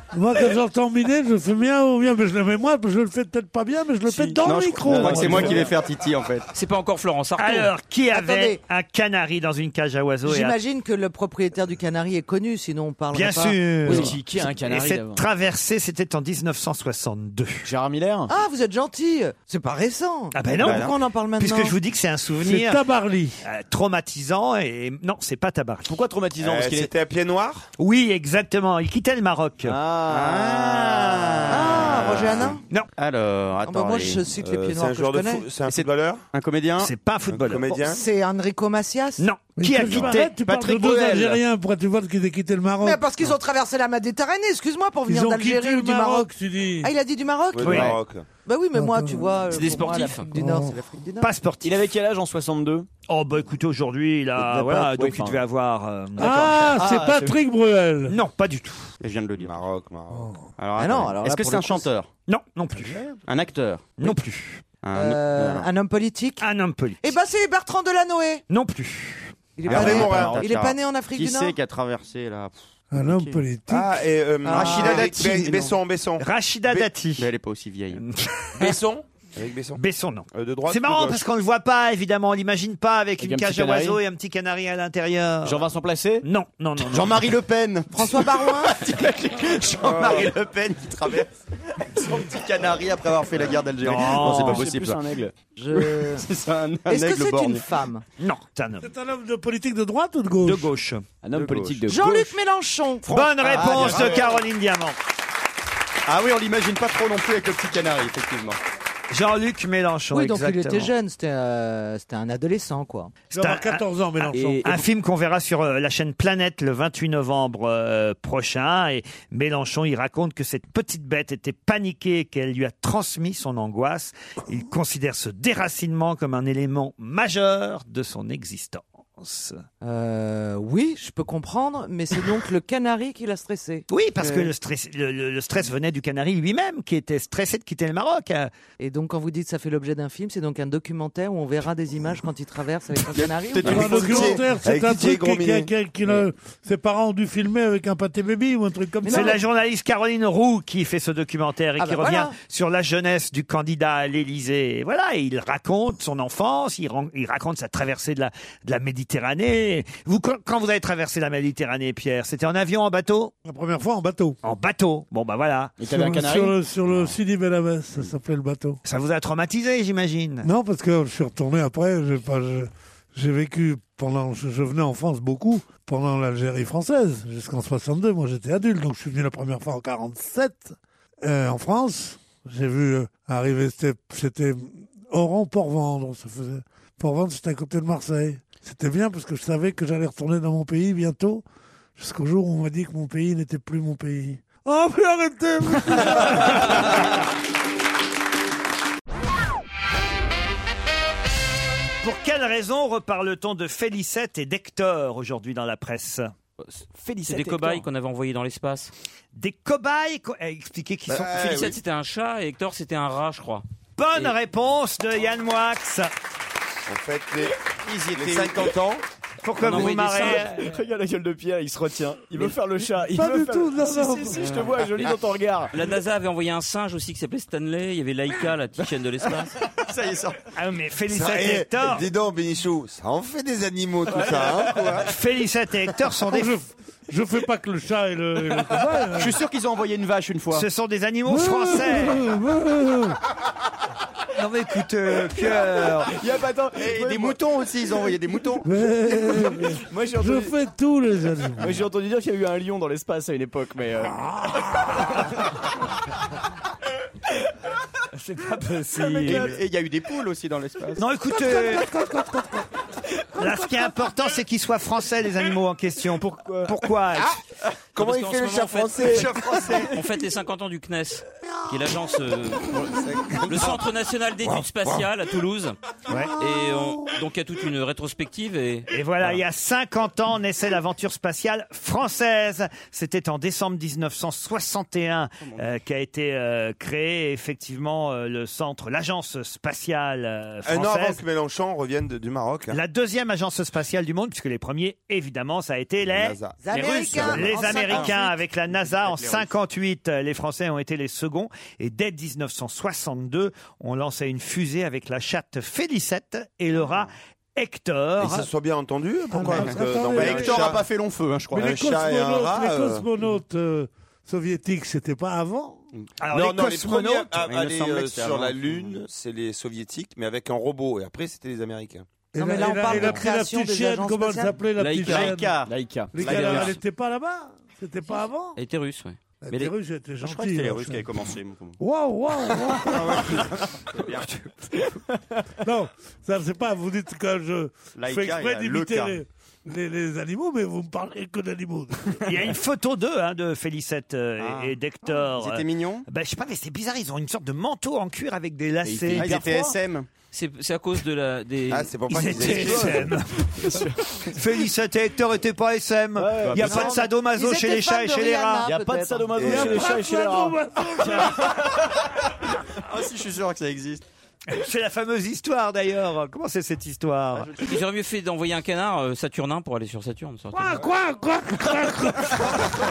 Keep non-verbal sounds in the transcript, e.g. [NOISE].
Moi, quand j'entends Minet, je fais miaou, miaou, mais je le mets moi, je le fais peut-être pas bien, mais je le fais dans Non, le je- micro. je crois que c'est moi qui vais faire Titi en fait. C'est pas encore Florence Artaud. Alors, qui Attendez. avait un canari dans une cage à oiseaux et a- J'imagine que le propriétaire du canari est connu, sinon on parle. Bien pas. sûr Oui. Et cette traversée, c'était en 1962. Gérard Miller Ah, vous êtes gentil. C'est pas récent. Bah, Ah ben non. Pourquoi on en parle maintenant Puisque je vous dis que c'est un souvenir. C'est Tabarly. euh, traumatisant et non, c'est pas Tabarly. Pourquoi traumatisant Euh, C'était à pied noir Oui, exactement. Il quittait le Maroc. Ah. Ah, Roger Hanin Non. Alors, attends. bah moi, je cite les Euh, pieds noirs c'est un que je joueur de connais. foot- c'est un footballeur Un comédien C'est pas un footballeur. Bon, C'est Enrico Macias Non. Mais que tu m'arrêtes, tu parles de deux Algériens, pourquoi tu vois qu'ils aient quitté le Maroc Mais parce qu'ils ont traversé la Méditerranée, excuse-moi, pour Ils venir ont d'Algérie quitté ou le du Maroc. Maroc, tu dis. Ah, il a dit du Maroc Oui, du Oui. Maroc. Bah oui, mais moi, tu vois. C'est des pour moi, sportifs. l'Afrique du Nord, c'est l'Afrique du Nord. Pas sportif. Il avait quel âge en 62 Oh bah écoutez, aujourd'hui, il Il a devait pas voilà, être- donc oui, il enfin. devait avoir. euh, Ah, d'accord. c'est Patrick Bruel. Non, pas du tout. Je viens de le dire. Maroc, Maroc. Alors, Oh. Ah non, attends. alors là, Est-ce que pour c'est le un coup, Ah, chanteur Non, non plus. Un acteur Non plus. Un, Euh, un homme politique Un homme politique. Eh ben, c'est Bertrand Delanoë. Non plus. Il est, Ah, pas né, Hervé Morin. il est pas né en Afrique qui du Nord. c'est qui a traversé là Un homme politique. Ah, et euh, Ah, Rachida Dati. Bé- Non. Besson, Besson. Rachida Bé- Dati. Euh, Mais elle est pas aussi vieille. [LAUGHS] Besson Avec Besson Besson, non. Euh, de droite C'est ou marrant gauche parce qu'on le voit pas, évidemment, on l'imagine pas avec, Avec une un cage petit à canari. oiseaux et un petit canari à l'intérieur. Jean-Vincent Placé Non, non, non. non. Jean-Marie Le Pen [LAUGHS] François [LAUGHS] Barouin Jean-Marie Euh. Le Pen qui traverse son petit canari après avoir fait la guerre d'Algérie. Non, c'est pas c'est possible. plus ça. un aigle. [LAUGHS] Je- c'est ça, un, un Est-ce que aigle c'est borgne. une femme Non, c'est un homme. C'est un homme de politique de droite ou de gauche De gauche. Un homme politique de Jean-Luc Mélenchon. Ah, Bonne réponse bien. de Caroline Diamant. Ah oui, on l'imagine pas trop non plus avec le petit canari, effectivement. Jean-Luc Mélenchon, Oui, donc il était exactement. jeune, c'était euh, c'était un adolescent, quoi. C'est un- un- et- Ah, un film qu'on verra sur euh, la chaîne Planète le 28 novembre euh, prochain. Et Mélenchon, il raconte que cette petite bête était paniquée et qu'elle lui a transmis son angoisse. Il considère ce déracinement comme un élément majeur de son existence. Euh, oui, je peux comprendre, mais c'est donc le canari qui l'a stressé. Euh, Oui, parce que le stress, le, le- le stress venait du canari lui-même, qui était stressé de quitter le Maroc. euh. Et donc, quand vous dites ça fait l'objet d'un film, c'est donc un documentaire où on verra des images quand il traverse avec un canari ou C'est pas un documentaire, c'est un truc qui- qui- qui- qui n'a- ses parents ont dû filmer avec un pâté bébé ou un truc comme ça. C'est la journaliste Caroline Roux qui fait ce documentaire et Ah qui bah revient voilà. sur la jeunesse du candidat à l'Élysée. Et Voilà, et il raconte son enfance, il, ran- il raconte sa traversée de la, de la Méditerranée. Vous, quand, quand vous avez traversé la Méditerranée, Pierre, c'était en avion, en bateau La première fois en bateau. En bateau. Bon, bah voilà. sur, sur le, sur le Sidi Benabbes, ça s'appelait le bateau. Ah. Ça vous a traumatisé, j'imagine Non, parce que je suis retourné après. J'ai pas- je- j'ai vécu pendant. Je, je venais en France beaucoup pendant l'Algérie française jusqu'en 62. Moi, j'étais adulte, donc je suis venu la première fois en 47 euh, en France. J'ai vu euh, arriver. c'était- C'était Oran port vendre. Ça faisait port vendre, c'était à côté de Marseille. C'était bien parce que je savais que j'allais retourner dans mon pays bientôt, jusqu'au jour où on m'a dit que mon pays n'était plus mon pays. Ah, Oh, mais [LAUGHS] [LAUGHS] arrêtez Pour quelle raison reparle-t-on de Félicette et d'Hector aujourd'hui dans la presse C'est des cobayes qu'on avait envoyés dans l'espace. Des cobayes qu'on- eh, Expliquez Bah, qui Bah, sont. Félicette, c'était un chat et Hector, c'était un rat, je crois. Bonne réponse de Yann Moix. En fait, les, Ils étaient- 50 ans. Pourquoi vous vous marrez Regarde la gueule de Pierre, il se retient. Il veut faire le chat. Il Pas veut du faire- tout, non, Si, non. si, si, je te vois, joli dans ton regard. La NASA avait envoyé un singe aussi qui s'appelait Stanley. Il y avait Laika, la petite chaîne de [LAUGHS] l'espace. Ça y est, ça. Ah, mais Ça, Félicette eh, et Hector. Dis donc, Bénichou, ça en fait des animaux tout ça. Hein, quoi. Félicette et Hector sont des. Je, je fais pas que le chat et le. et le [LAUGHS] cobaye, euh. hein. Je suis sûr qu'ils ont envoyé une vache une fois. Ce sont des animaux français. Non mais écoute, euh, Cœur. Pierre. [LAUGHS] Il y a pas attends, Et moi, des moi- moutons aussi, ils ont envoyé des moutons. [LAUGHS] Moi j'ai entendu, fais tous [LAUGHS] les animaux. moi, j'ai entendu dire qu'il y a eu un lion dans l'espace à une époque, mais. euh, Ah. [LAUGHS] C'est pas Et possible. et il y a eu des poules aussi dans l'espace. Non, écoute, euh, là, ce qui est important, c'est qu'ils soient français, les animaux en question. Pourquoi Pourquoi Parce qu'en ce moment, on fête- [LAUGHS] On fête les 50 ans du CNES, qui est l'agence, euh, le Centre National d'Études Spatiales à Toulouse. Et on- donc il y a toute une rétrospective et, Et voilà, il y a 50 ans naissait l'aventure spatiale française. C'était en décembre 1961 Oh euh, qu'a été euh, créé effectivement euh, le centre, l'agence spatiale euh, Un an avant française. que Mélenchon revienne de- du Maroc. hein. La deuxième agence spatiale du monde, puisque les premiers, évidemment, ça a été les, NASA. les Les Russes, Américains, les en Américains 58. avec la NASA en Ah les Russes. 58. euh, Les Français ont été les seconds. Et dès 1962, on lançait une fusée avec la chatte Félicette et le rat Ah. Hector. Ah, bah, Et ça se soit bien entendu Pourquoi Parce que attendez, d'envoyer un Hector chat- a pas fait long feu, je Mais les Un chat et un cosmonautes, rat, les euh, cosmonautes euh, soviétiques, c'était pas avant Alors, non, les non, les premiers cosmonautes, à il me aller semblait euh, que c'était sur avant. la Lune, c'est les Soviétiques, mais avec un robot. Et après, c'était les Américains. Et la- et la- et la- la petite chienne, comment elle s'appelait la petite chienne Laïka. Les Laïka. canards, Elle n'était pas là-bas C'était pas avant Elle était russe, ouais. Elle Mais était les- Ah, russe, elle était Je crois que gentille, c'était les la Russes qui avaient chienne. commencé, mon con. Waouh, waouh, [LAUGHS] Ah waouh Non, ça, c'est pas, vous dites que je Laïka, fais il y a exprès d'imiter Leuka. les, les- les animaux, mais vous me parlez que d'animaux. Il y a une photo d'eux, hein, de Félicette euh, Ah. et d'Hector. Ils étaient Euh, mignons bah, Je sais pas, mais c'est bizarre, ils ont une sorte de manteau en cuir avec des lacets. Ah, ils étaient SM. C'est c'est à cause de la des. Ah, c'est pour Ils étaient SM. Félicette et Hector n'étaient pas SM. Il n'y a bah, pas non. de sadomaso Ils chez étaient les fans chats et de chez les Rihanna, rats. Il y a pas de peut-être. sadomaso Il y a chez les pas chats et de chez les rats. sadomaso. Ah, si, je suis sûr que ça existe. C'est la fameuse histoire d'ailleurs. Comment c'est cette histoire J'aurais mieux fait d'envoyer un canard euh, Saturnin pour aller sur Saturne. ça aurait été- Quoi, quoi, quoi, quoi, quoi